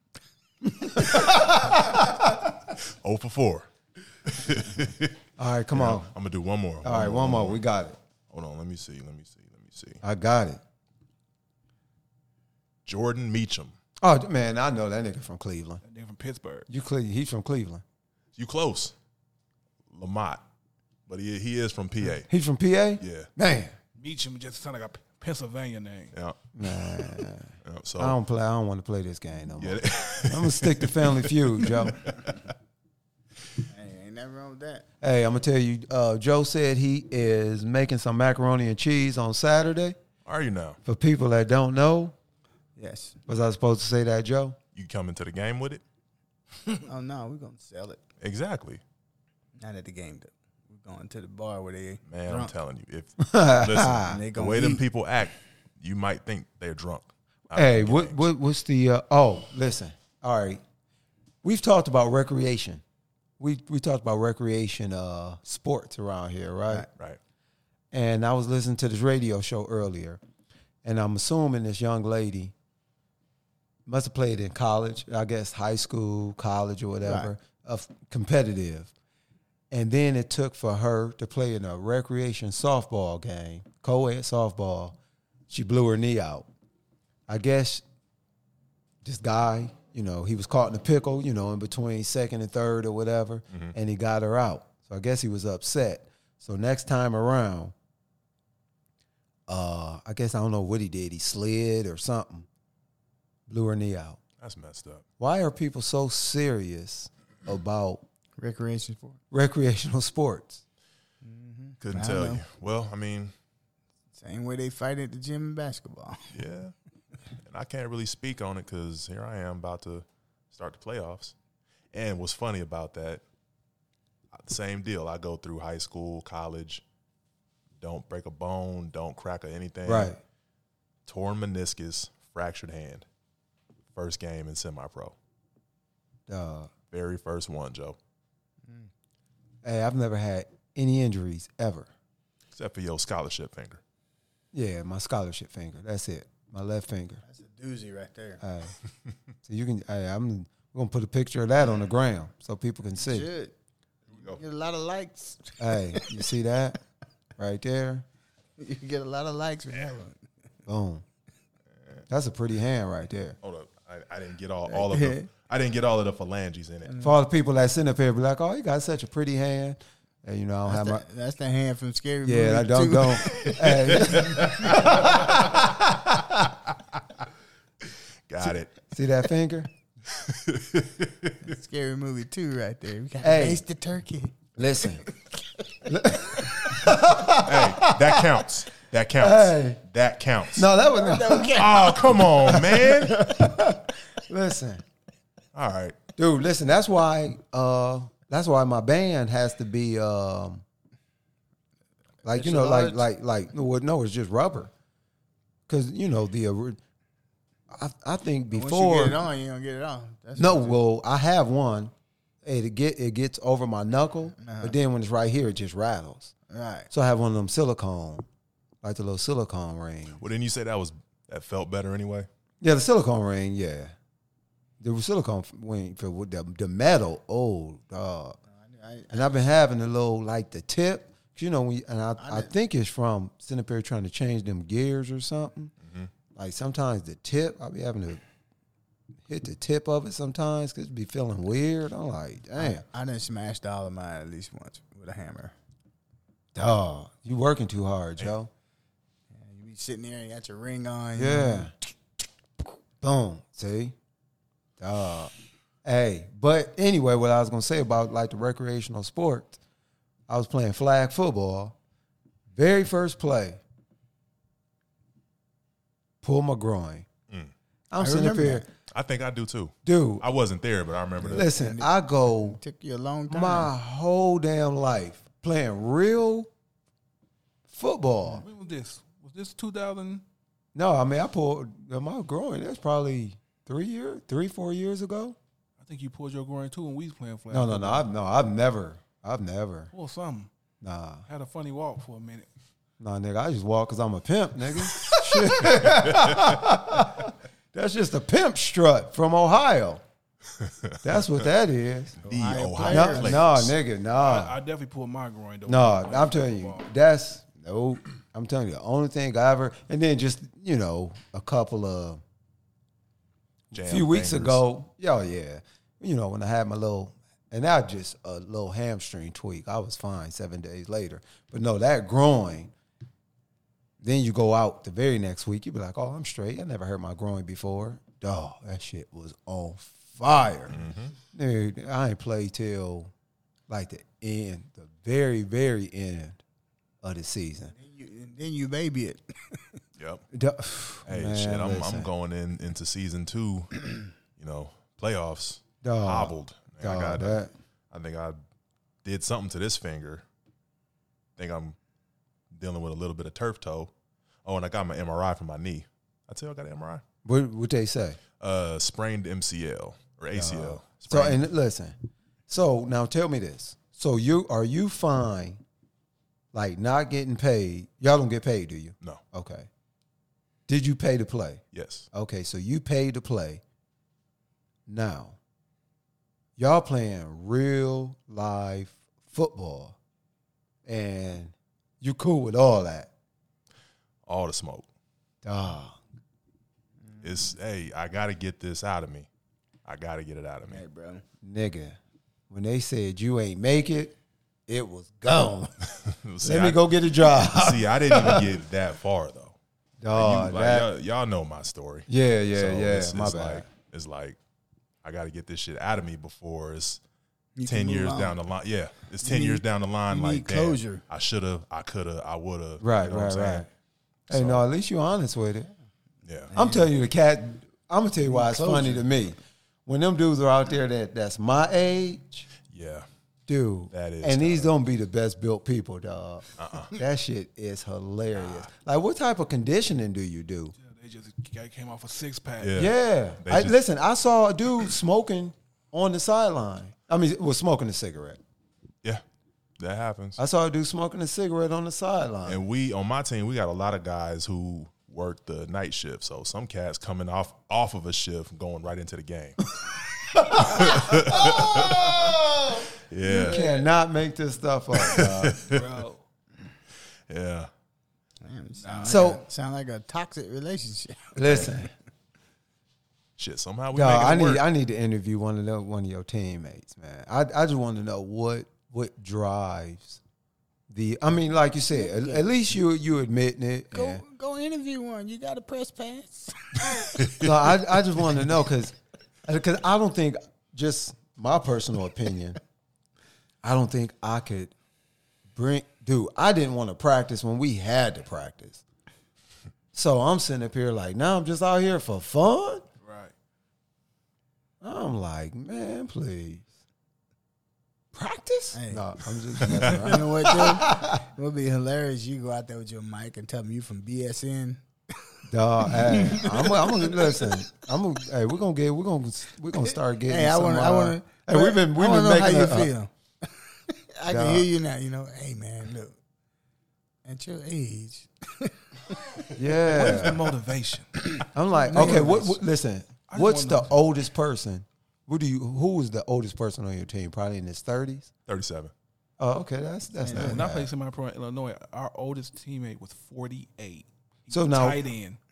Oh for four. All right, come on. I'm gonna do one more. All All right, one more. We got it. Hold on. Let me see. Let me see. Let me see. I got it. Jordan Meacham. Oh man, I know that nigga from Cleveland. They're from Pittsburgh. You Cle- he's from Cleveland. You close. Lamont, but he he is from PA. He's from PA. Yeah. man. Meacham just sound like a Pennsylvania name. Yeah. Yeah, so I don't play. I don't want to play this game no more. Yeah. I'm gonna stick to Family Feud, Joe. Hey, ain't nothing wrong with that. Hey, I'm gonna tell you. Uh, Joe said he is making some macaroni and cheese on Saturday. Are you now? For people that don't know, Yes. was I supposed to say that, Joe? You coming to the game with it? oh no, we're gonna sell it. Exactly. Not at the game though. We're going to the bar where they Man, I'm drunk. telling you, if listen, And they the gonna way them eat. people act, you might think they're drunk. I Hey, don't what, get what what's the? Uh, oh, listen. All right, we've talked about recreation. We we talked about recreation uh, sports around here, right? it. right? and I was listening to this radio show earlier, and I'm assuming this young lady must have played in college, I guess high school, college, or whatever, of competitive. And then it took for her to play in a recreation softball game, co ed softball. She blew her knee out. I guess this guy, you know, he was caught in a pickle, you know, in between second and third or whatever, and he got her out. So I guess he was upset. So next time around, uh, I guess I don't know what he did. He slid or something, blew her knee out. That's messed up. Why are people so serious about Recreation for recreational sports? Couldn't I tell know. you. Well, I mean, same way they fight at the gym in basketball. yeah. and I can't really speak on it because here I am about to start the playoffs. And what's funny about that, uh, same deal. I go through high school, college, don't break a bone, don't crack or anything. Right. Torn meniscus, fractured hand. First game in semi pro. Uh, Very first one, Joe. hey, I've never had any injuries ever. Except for your scholarship finger. Yeah, my scholarship finger. That's it. My left finger. That's a doozy right there. All right. so you can. Hey, I'm we're gonna put a picture of that on the ground so people can see. Should. go. Get a lot of likes. Hey, you see that right there? You get a lot of likes for that one. Boom. That's a pretty hand right there. Hold up. I, I didn't get all, all of the I didn't get all of the phalanges in it. For all the people that sit up here, and be like, "Oh, you got such a pretty hand," and you know, I don't have That's, my the, that's the hand from Scary Movie. yeah, I don't too. don't. hey, Got it. see that finger? Scary Movie too, right there. We got Hey. to the turkey. Listen, That counts. That counts. Hey. That counts. no, that was not. Oh, come on, man. Listen, All right. dude, listen. That's why. Uh, that's why my band has to be um, like you know, like Martial like like no, well, no, it's just rubber. Because you know the, ori- I I think Once before you get it on, you don't get it off. That's No, what it well, I have one. It get it gets over my knuckle, but then when it's right here, it just rattles. is. right. So I have one of them silicone, like the little silicone ring. Well, didn't you say that was that felt better anyway? Yeah, the silicone ring. Yeah, the silicone f- ring for with the the metal. Oh, dog. I- And I've been having a little like the tip. 'Cause You know, when you- and I, I, think it's from sitting up here trying to change them gears or something. Like sometimes the tip, I'll be having to hit the tip of it sometimes because it be feeling weird. I'm like, damn. I done smashed all of mine at least once with a hammer. Dog, you working too hard, Joe. You be sitting there and you got your ring on. you Yeah. Boom. See? Dog. Hey, but anyway, what I was gonna say about like the recreational sports, I was playing flag football. Very first play, pull my groin. I'm sitting up remember here, that. I think I do too. dude. Mm. I wasn't there, but I remember that. listen, I go Took you a long time. my whole damn life playing real football. When was this? Was this 2000? No, I mean I pulled my groin. That's probably three year, three four years ago. I think you pulled your groin too when we was playing flag. No, no, no. I've no, I've never, I've never. Pull something. Nah, Had a funny walk for a minute. nah, nigga. I just walk because I'm a pimp, nigga. Shit. That's just a pimp strut from Ohio. That's what that is. The Ohio No, Players. no, nigga, I nah, definitely pulled my groin though. no. I'm telling you, that's no. I'm telling you, the only thing I ever, and then just you know, a couple of Jam a few weeks fingers. ago, yo, yeah, you know, when I had my little, and I just a little hamstring tweak, I was fine seven days later. But no, that groin, then you go out the very next week, you be like, oh, I'm straight. I never hurt my groin before. Dog, that shit was on fire. Mm-hmm. Dude, I ain't played till like the end, the very, very end of the season. You- and then you baby it. Yep. Duh, Hey, man, shit. I'm, I'm listen. going in into season two. You know, playoffs. Dog. Hobbled. Man, I Dog, got Oh, that. I think I did something to this finger. think I'm dealing with a little bit of turf toe. Oh, and I got my MRI for my knee. I tell you, I got an MRI. What what they say? Uh, sprained MCL or ACL. Uh-huh. So Sprained. and listen, so now tell me this. So you are you fine? like not getting paid. Y'all don't get paid, do you? No. Okay. Did you pay to play? Yes. Okay, so you paid to play. Now, y'all playing real life football, and you cool with all that. All the smoke. Dog. It's hey, I gotta get this out of me. I gotta get it out of me. bro. nigga, when they said you ain't make it, it was gone. See, Let me I- go get a job. See, I didn't even get that far though. Dog, You- like, that- y'all, y'all know my story. yeah, yeah, So yeah. It's, my it's bad. like it's like I got to get this shit out of me before it's You can ten move years on. down the line. Yeah, it's ten need- years down the line. you like need damn, closure. I should have. I could have. I would have. right, you know right, what I'm right. saying? Hey, no, at least you're honest with it. Yeah, I'm telling you, the cat. I'm gonna tell you why it's funny to me. When them dudes are out there that that's my age, yeah. dude, That is Uh-uh. and these don't be the best built people, dog. That shit is hilarious. Like, what type of conditioning do you do? They just guy came off a six pack. Yeah. Yeah. They I, just- listen, I saw a dude smoking on the sideline. I mean, was smoking a cigarette. Yeah, that happens. I saw a dude smoking a cigarette on the sideline. And we on my team, we got a lot of guys who work the night shift. So some cats coming off off of a shift, going right into the game. yeah, Cannot make this stuff up. dog. yeah. Damn, sound So- like a, sound like a toxic relationship. Listen, Shit, somehow we dog, making it I need work. I need to interview one of them, one of your teammates, man. I I just want to know what what drives the. I mean, like you said, at, at least you you admitting it. Go and- go interview one. You got a press pass. No, I, I just want to know because because I don't think just my personal opinion. I don't think I could bring dude. I didn't want to practice when we had to practice. So I'm sitting up here like now I'm just out here for fun. Right. I'm like, man, please. Practice? Hey. No, I'm just messing around. You know what, dude? It would be hilarious. You go out there with your mic and tell me you from BSN. Dog, hey, I'm, I'm gonna listen. I'm gonna, hey, we're gonna get, we're gonna, we're gonna start getting. Hey, I some, want to. I uh, want to. Hey, we've been, we've I been wanna know making. how a- you a- feel. I Dog. can hear you now. You know, hey man, look. At your age, yeah. Motivation. I'm like, okay, what, what- listen, what's the oldest person? What do you? Who is the oldest person on your team? Probably in his thirties. Thirty-seven. Oh, okay, that's that's not When I bad. played semi-pro in Illinois, our oldest teammate was 48. He So was now- tight end.